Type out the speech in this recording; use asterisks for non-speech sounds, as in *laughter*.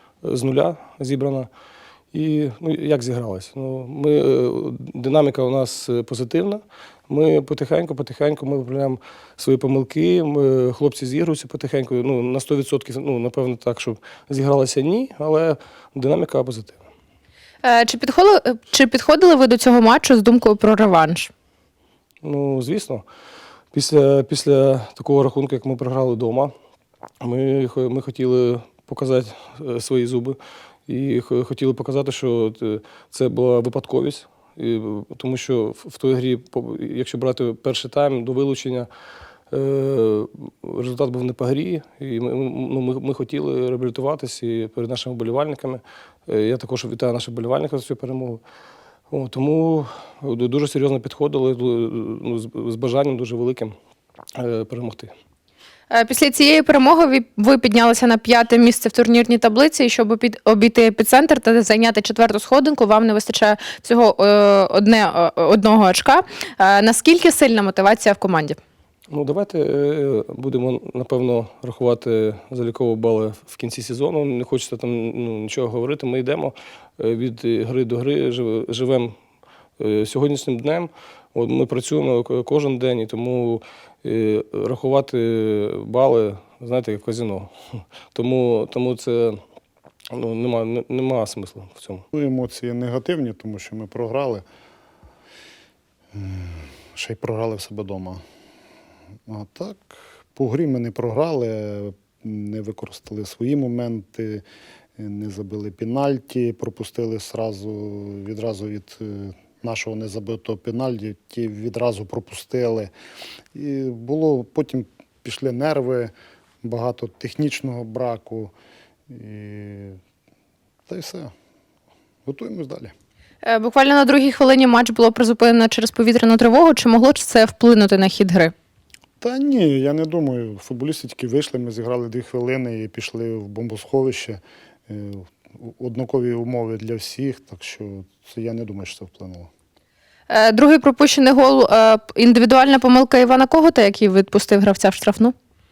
з нуля зібрана. І ну, як зігралась? Ну, ми, е, динаміка у нас е, позитивна. Ми потихеньку, потихеньку ми виправляємо свої помилки. Ми, хлопці зігруються потихеньку. Ну, на 100%, ну, напевно, так, щоб зігралися ні, але динаміка позитивна. Е, Чи підходили, чи підходили ви до цього матчу з думкою про реванш? Ну, звісно, після, після такого рахунку, як ми програли вдома, ми, ми хотіли показати е, свої зуби і хотіли показати, що е, це була випадковість. Е, тому що в той грі, якщо брати перший тайм до вилучення, результат був не по грі, і ми, ну, ми, ми хотіли реабілітуватися перед нашими вболівальниками. Е, Я також вітаю наших вболівальників за цю перемогу. О, тому дуже серйозно підходили ну, з, бажанням дуже великим перемогти. Е, Після цієї перемоги ви- піднялися на п'яте місце в турнірній таблиці, і щоб обійти епіцентр та зайняти четверту сходинку, вам не вистачає всього е, одне, е, одного очка. Наскільки сильна мотивація в команді? Ну, давайте будемо, напевно, рахувати залікові бали в кінці сезону. Не хочеться там ну, нічого говорити. Ми йдемо від гри до гри, живемо сьогоднішнім днем. Ми працюємо кожен день, і тому е, рахувати бали, знаєте, як в казино. *laughs* Тому, тому це ну, нема, нема смислу в цьому. Емоції негативні, тому що ми програли. Ще й програли в себе вдома. А так, по грі ми не програли, не використали свої моменти, не забили пенальті, пропустили сразу, відразу від е, нашого незабитого пенальті, ті відразу пропустили. І було, потім пішли нерви, багато технічного браку. І... Та й все. Готуємось далі. Е, Буквально на другій хвилині матч було призупинено через повітряну тривогу. Чи могло ж це вплинути на хід гри? Та ні, я не думаю. Футболісти тільки вийшли, ми зіграли дві хвилини і пішли в бомбосховище. Е, Однакові умови для всіх, так що це я не думаю, що це вплинуло. Е, Другий пропущений гол е, індивідуальна помилка Івана Когота, який відпустив гравця в штрафну.